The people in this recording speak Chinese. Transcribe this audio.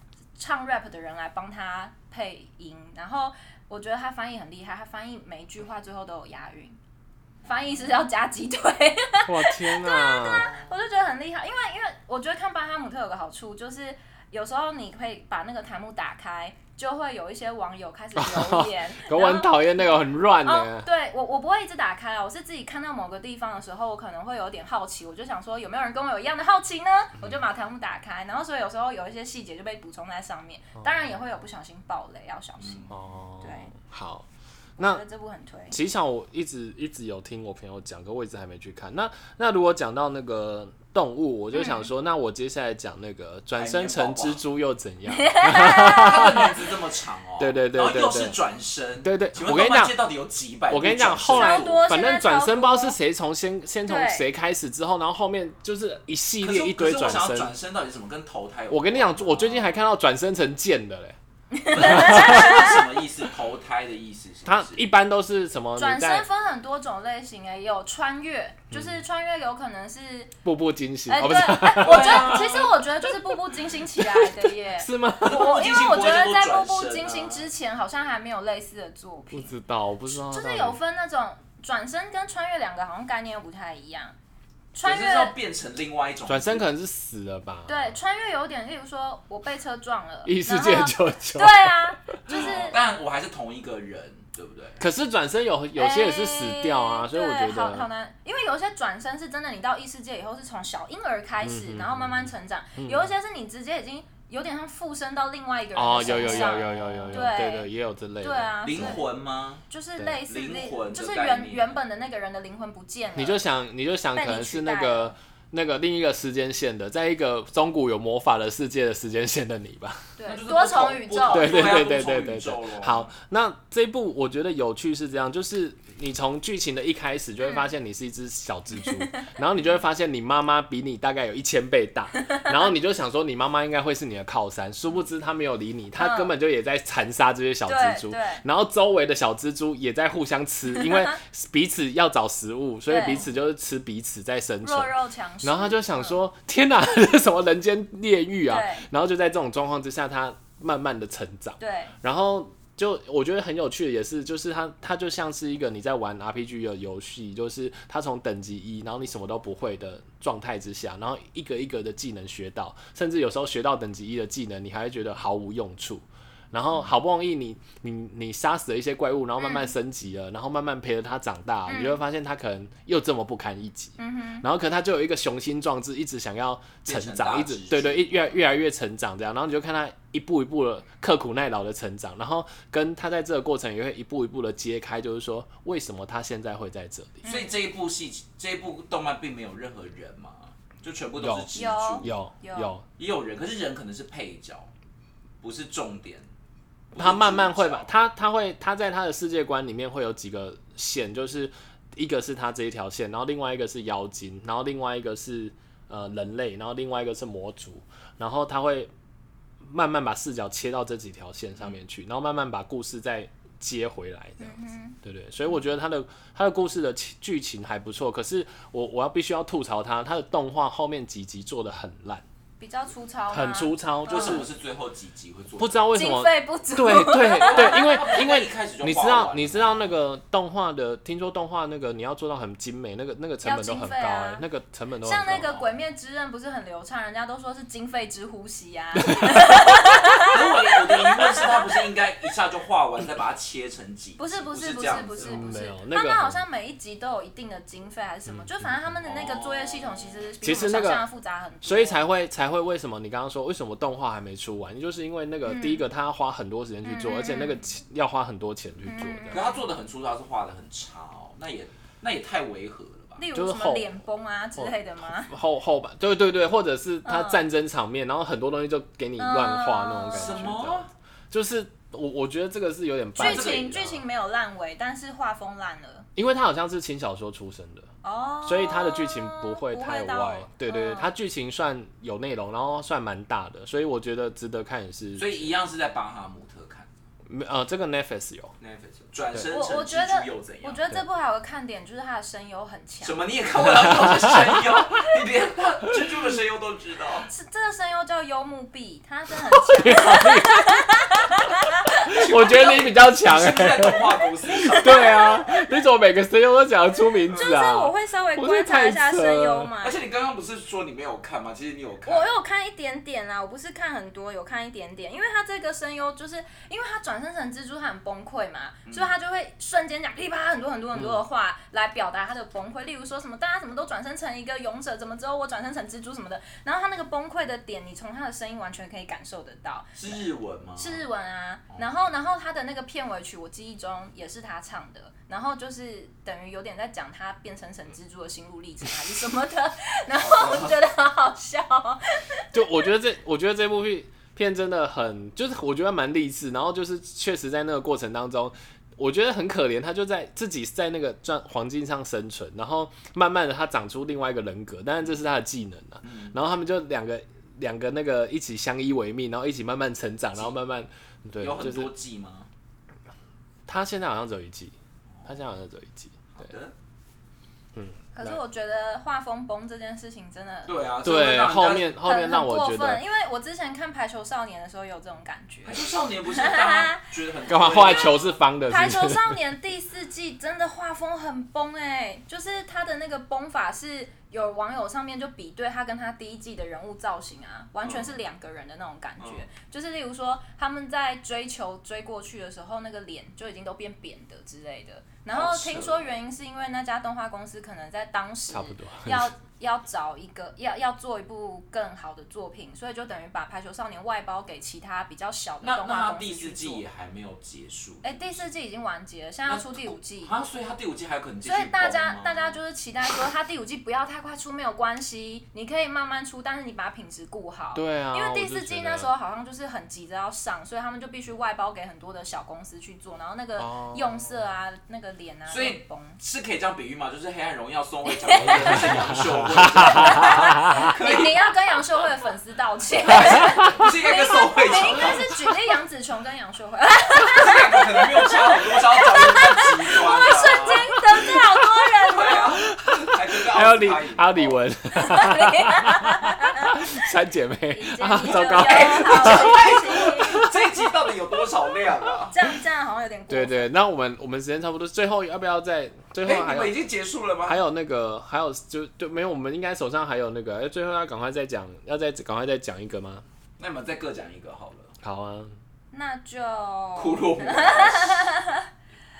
唱 rap 的人来帮他配音，然后我觉得他翻译很厉害，他翻译每一句话最后都有押韵，翻译是要加鸡腿， 哇天哪！，我就觉得很厉害，因为因为我觉得看巴哈姆特有个好处，就是有时候你可以把那个弹幕打开，就会有一些网友开始留言 可我很然后讨厌那个 很乱哦的，，对我我不会一直打开啊，我是自己看到某个地方的时候，我可能会有点好奇，我就想说有没有人跟我有一样的好奇呢？嗯我就把弹幕打开，然后所以有时候有一些细节就被补充在上面，当然也会有不小心爆雷，要小心。哦对，好，我那觉得这部很推。其实我一直一直有听我朋友讲，可我一直还没去看。那那如果讲到那个动物，我就想嗯说，那我接下来讲那个转身成蜘蛛又怎 样？他的名字这么长哦，对对对对然后又对是转身，对对请问我跟你动漫讲界到底有几百部我跟你讲，转身后来超多反正现在超转身不知多道是谁从先先从谁开始之后，然后后面就是一系可是列一堆可是我转想要身。转身到底怎么跟投胎有关？我跟你讲，我最近还看到转身成剑的嘞。什么意思？投胎的意思是不是？它一般都是什么？转你身在分很多种类型欸诶，也有穿越，嗯就是穿越有可能是，步步惊心哎、哦，不对，是哎我觉得其实我觉得就是步步惊心起来的耶。 是吗？我因为我觉得在步步步步惊惊心心之之前，好像还没有类似的作啊不品，知道，我不知道。就是有分那种转身跟穿越两个好像概念又不太一样。转穿身是要越变成另外一种转身可能是死了吧？对，穿越有点，例如说我被车撞了，异世然界后九九对。啊，就是但我还是同一个人。对不对？可是转身 有有些也是死掉啊，哎所以我觉对好好得难，因为有一些转身是真的，你到异世界以后是从小婴儿开始，嗯嗯嗯然后慢慢成长；有一些是你直接已经有点像附身到另外一个人哦的，有有身上，有有有有有，对对对，也有这类对的。啊，灵所以魂吗？就是对类似灵那魂的就是概原念原本的那个人的灵魂不见了，你就想，你就想，可能是那被你取代个那个另一个时间线的，在一个中古有魔法的世界的时间线的你吧。那对就是多不同重宇不宙，同对对对啊对对多重对宇对宙咯对。好，那这一部我觉得有趣是这样，就是你从剧情的一开始就会发现你是一只小蜘蛛，嗯然后你就会发现你妈妈比你大概有一千倍大，然后你就想说你妈妈应该会是你的靠山，殊不知她没有理你，嗯她根本就也在残杀这些小蜘蛛对对。然后周围的小蜘蛛也在互相吃，因为彼此要找食物，所以对彼此就是吃彼此在生存弱。肉强嗯食。然后他就想说：“天哪，这是什么人间炼狱啊对！”然后就在这种状况之下，他慢慢的成长。对，然后就我觉得很有趣的也是，就是它它就像是一个你在玩 RPG 的游戏，就是它从等级一，然后你什么都不会的状态之下，然后一个一个的技能学到，甚至有时候学到等级一的技能，你还会觉得毫无用处。然后好不容易你你你杀死了一些怪物，然后慢慢升级了，然后慢慢陪着它长大，你就会发现它可能又这么不堪一击。嗯哼，然后可能他就有一个雄心壮志，一直想要成变成长，大一直蜘蛛对对，一越来越来越成长这样。然后你就看他一步一步的刻苦耐劳的成长，然后跟他在这个过程也会一步一步的揭开，就是说为什么他现在会在这里。所以这一部戏，这一部动漫并没有任何人嘛，就全部都是蜘有蛛，有有有，也有人，可是人可能是配角，不是重点。不是他慢慢主会角把他他会他在他的世界观里面会有几个线，就是一个是他这一条线，然后另外一个是妖精，然后另外一个是呃人类，然后另外一个是魔族，然后他会慢慢把视角切到这几条线上面去，然后慢慢把故事再接回来这样子，对对，所以我觉得他的他的故事的情剧情还不错，可是我我要必须要吐槽他，他的动画后面几集做的很烂，比较粗糙吗，很粗糙，就为什嗯是么是最后几集会做？不知道为什么经费不足，对对 对，因为因为一开始就你知画道完你知道那个动画的，听说动画那个你要做到很精美，那个那个成本都很高要经费啊哎、那个成本都 很像高。那个《鬼灭之刃》不是很流畅，人家都说是经费之呼吸啊。可是我的我的疑问是，他不是应该一下就画完，再把它切成几集？不是不是是不这是样不子是吗不嗯没是有，那他们个很嗯好像每一集都有一定的经费还是什么，就反正他们的那个嗯作业系统其实比其我实们那想个象的复杂很多，所以才会才会为什么你刚刚说为什么动画还没出完，就是因为那个、第一个他要花很多时间去做，嗯嗯嗯而且那个要花很多钱去做可的。是他做的很粗糙，是画的很差哦，那也那也太违和了吧？例如就是什么后脸崩啊之类的吗？后后吧，对对对，或者是他嗯战争场面，然后很多东西就给你乱画那种感觉，什这样么？就是我我觉得这个是啊有点败剧类情的剧情没有烂尾，但是画风烂了因为他好像是轻小说出身的，哦，所以它的剧情不会太到歪，对对对，嗯它剧情算有内容，然后算蛮大的，所以我觉得值得看也是。所以一样是在巴哈姆特看没呃，这个 Netflix 有， Netflix 转身我成我觉得蜘蛛又怎我样？觉得这部还有个看点就是它的声优很强什，么你也看不了我的声优？ 你连蜘蛛的声优都知道？ 是这个声优叫幽木碧，他真的很强，我觉得你比较强你是哎、不是在动画公司上班？ 对啊，你怎么每个声优都讲得出名就字是啊？我会稍微观察一下声优嘛而。且你刚刚不是说你没有看吗？其实你有看。我有看一点点啊啦，我不是看很多，有看一点点，因为他这个声优就是因为他转身成蜘蛛，他很崩溃嘛，所以他就会瞬间讲噼啪很多很多很多的话来表达他的崩溃，例如说什么大家怎么都转身成一个勇者，怎么只有我转身成蜘蛛什么的，然后他那个崩溃的点，你从他的声音完全可以感受得到，是日文吗？是日文啊，然后然后他的那个片尾曲，我记忆中也是他唱的，然后就是等于有点在讲他变成神蜘蛛的心路历程还是什么的，然后我觉得好好笑、哦，就我觉得这，我觉得这部片片真的很，就是我觉得蛮励志，然后就是确实在那个过程当中。我觉得很可怜，他就在自己在那个钻黄金上生存，然后慢慢的他长出另外一个人格，当然这是他的技能啊。嗯然后他们就两个两个那个一起相依为命，然后一起慢慢成长，然后慢慢对，有就很是多季吗？他现在好像只有一季，他现在好像只有一季。好的，可是我觉得画风崩这件事情真的对啊，这会让对，人家后面后面很让我觉很过分，得因为我之前看《排球少年》的时候有这种感觉，排球少年不是大家觉得很 啊干嘛？后来球是方的， 《排是球不是？欸少年》第四季真的画风很崩哎、就是他的那个崩法是有网友上面就比对他跟他第一季的人物造型啊，完全嗯是两个人的那种感觉。嗯就是例如说他们在追求追过去的时候，那个脸就已经都变扁的之类的。然后好扯听说原因是因为那家动画公司可能在当时差不多。要要找一个要要做一部更好的作品，所以就等于把《排球少年》外包给其他比较小的那动那画他公司第去四做季。也还没有结束哎、第四季已经完结了，现在要出第五季。啊，所以他第五季还有可能继续所以大家播吗大家就是期待说，它第五季不要太快出没有关系，你可以慢慢出，但是你把品质顾好。对啊，因为第我就四季觉得那时候好像就是很急着要上，所以他们就必须外包给很多的小公司去做，然后那个哦用色啊、那个脸啊，所以都崩是可以这样比喻吗？就是《黑暗荣耀》送回角落的那是杨秀慧，可你以你要跟杨秀慧的粉丝 道歉，不是应该跟宋慧你乔应，该是举例杨紫琼跟杨秀慧，啊这两个可能没有差很多，只要找一个极端啊，瞬间得罪好多对啊，还跟个 还有奥斯李卡影还有李玟啊 啊人。 三姐妹已经啊，糟 糕。糕，这一集到底有多少量啊？这样这样好像有点过对分。对，那我们我们时间差不多，最后要不要再最后哎，还你有们已经结束了吗？还有那个，还有就就没有，我们应该手上还有那个，哎最后要赶快再讲，要再赶快再讲一个吗？那你们再各讲一个好了，好啊，那就哦骷髅舞。